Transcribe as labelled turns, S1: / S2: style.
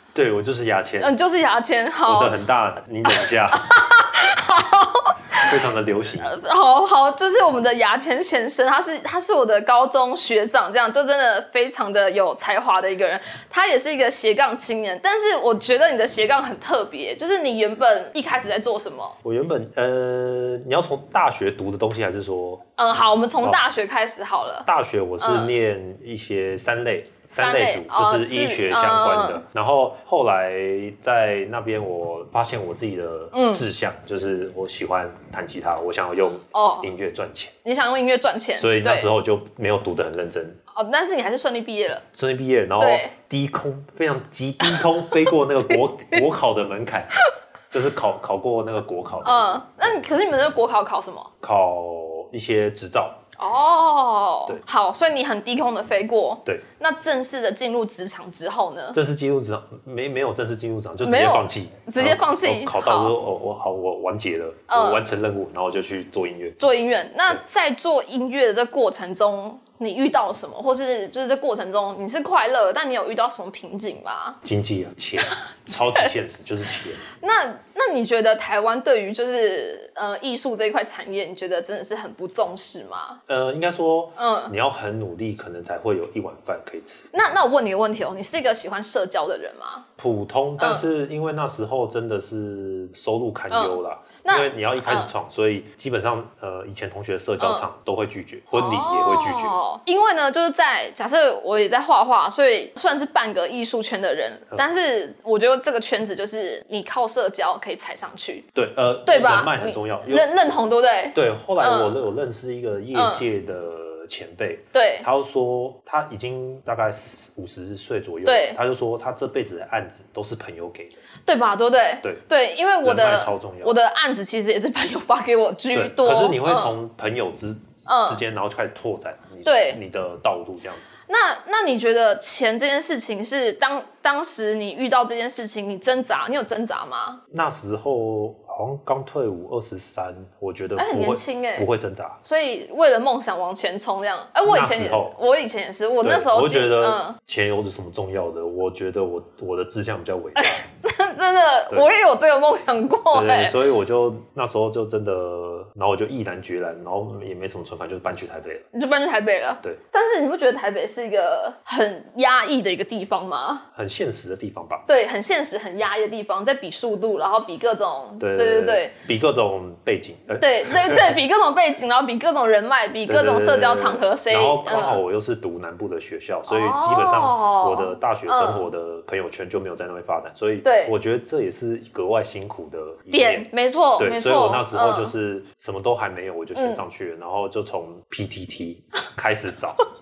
S1: 对，我就是牙签，
S2: 嗯，就是牙签。
S1: 我
S2: 好
S1: 的，很大，你忍一 下。非常的流行，
S2: 好好，就是我们的牙签先生，他是他是我的高中学长，这样就真的非常的有才华的一个人。他也是一个斜杠青年，但是我觉得你的斜杠很特别，就是你原本一开始在做什么？
S1: 我原本呃，你要从大学读的东西，还是说
S2: 嗯，好，我们从大学开始好了。
S1: 大学我是
S2: 嗯
S1: 念一些三类、
S2: 三
S1: 三
S2: 类
S1: 类组，
S2: 哦
S1: 就是医
S2: 自
S1: 学相关的。
S2: 嗯
S1: 然后后来在那边，我发现我自己的
S2: 嗯
S1: 志向、就是我喜欢弹吉他，我想要用
S2: 哦，
S1: 音乐赚钱，
S2: 你想用音乐赚钱，
S1: 所以那
S2: 对
S1: 时候就没有读得很认真。
S2: 哦，但是你还是顺利毕业了。
S1: 顺利毕业，然后
S2: 对
S1: 低空非常极低空 飞过那个 国国考的门槛，就是考考过那个国考这样子，
S2: 嗯，那你可是你们那个国考考什么？
S1: 考一些执照。
S2: 哦
S1: 对，
S2: 好，所以你很低空的飞过。
S1: 对，
S2: 那正式的进入职场之后呢？
S1: 正式进入职场没没有正式进入职场，就直
S2: 没
S1: 接
S2: 有
S1: 放弃，
S2: 直接放弃
S1: 然后考考到之后，哦，我好，我完结了，
S2: 嗯
S1: 我完成任务，然后就去做音乐。
S2: 做音乐。那在做音乐的这过程中，你遇到什么，或是就是这过程中你是快乐，但你有遇到什么瓶颈吗？
S1: 经济啊， 钱，超级现实，就是钱。
S2: 那那你觉得台湾对于就是呃艺术这一块产业，你觉得真的是很不重视吗？
S1: 呃，应该说，
S2: 嗯，
S1: 你要很努力，可能才会有一碗饭可以吃。
S2: 那那我问你一个问题哦，你是一个喜欢社交的人吗？
S1: 普通，
S2: 嗯
S1: 但是因为那时候真的是收入堪忧啦，
S2: 嗯那
S1: 因为你要一开始闯，所以基本上呃，以前同学的社交场都会拒绝，婚礼也会拒绝。
S2: 嗯哦、因为呢，就是在假设我也在画画，所以算是半个艺术圈的人，
S1: 嗯
S2: 但是我觉得这个圈子就是你靠社交可以踩上去，
S1: 对，呃，
S2: 对吧
S1: 人脉很重要。有
S2: 认认同对不对？
S1: 对，后来我
S2: 嗯嗯
S1: 有认识一个业界的前辈，
S2: 对，
S1: 他就说他已经大概五十岁左右
S2: 对
S1: 了，他就说他这辈子的案子都是朋友给的，
S2: 对吧？对不对？
S1: 对
S2: 因为我
S1: 人脉
S2: 的
S1: 超重要
S2: 我的案子其实也是朋友发给我居
S1: 对。
S2: 多。
S1: 可是你会
S2: 嗯
S1: 从朋友之
S2: 嗯
S1: 之间，然后开始拓展你
S2: 对
S1: 你的道路这样子。
S2: 那那你觉得钱这件事情是当当时你遇到这件事情，你挣扎，你有挣扎吗？
S1: 那时候好像刚退伍二十三，我觉得
S2: 哎很
S1: 不
S2: 年
S1: 会、
S2: 轻哎
S1: 不会挣扎。
S2: 所以为了梦想往前冲，这样。哎、我以前也
S1: 那时
S2: 是
S1: 候，
S2: 我以前也是，我
S1: 对
S2: 那时候
S1: 我
S2: 进
S1: 觉得
S2: 嗯
S1: 钱有什么重要的？我觉得我我的志向比较伟 大，
S2: 真真的，
S1: 对
S2: 我也有这个梦想过
S1: 对对
S2: 哎、
S1: 对，所以我就那时候就真的，然后我就毅然决然，然后也没什么存款，就是搬去台北了。
S2: 你就搬去台北了。
S1: 对，
S2: 但是你不觉得台北是一个很压抑的一个地方吗？
S1: 很现实的地方吧。
S2: 对，很现实、很压抑的地方，在比速度，然后比各种，
S1: 对
S2: 对
S1: 对对，比各种背景，呃
S2: 对对对，比各种背景，然后比各种人脉，比
S1: 对
S2: 各种
S1: 对对
S2: 社交
S1: 对
S2: 场合，谁
S1: 然后刚好
S2: 嗯
S1: 我又是读南部的学校，所以
S2: 哦嗯
S1: 基本上我的大学生活的朋友圈就没有在那边发展，所以
S2: 对
S1: 我觉得这也是格外辛苦的一面
S2: 点，没错没
S1: 对，
S2: 错。
S1: 所以我那时候就
S2: 嗯
S1: 是什么都还没有，我就先上去了，然后就从 PTT 开始找，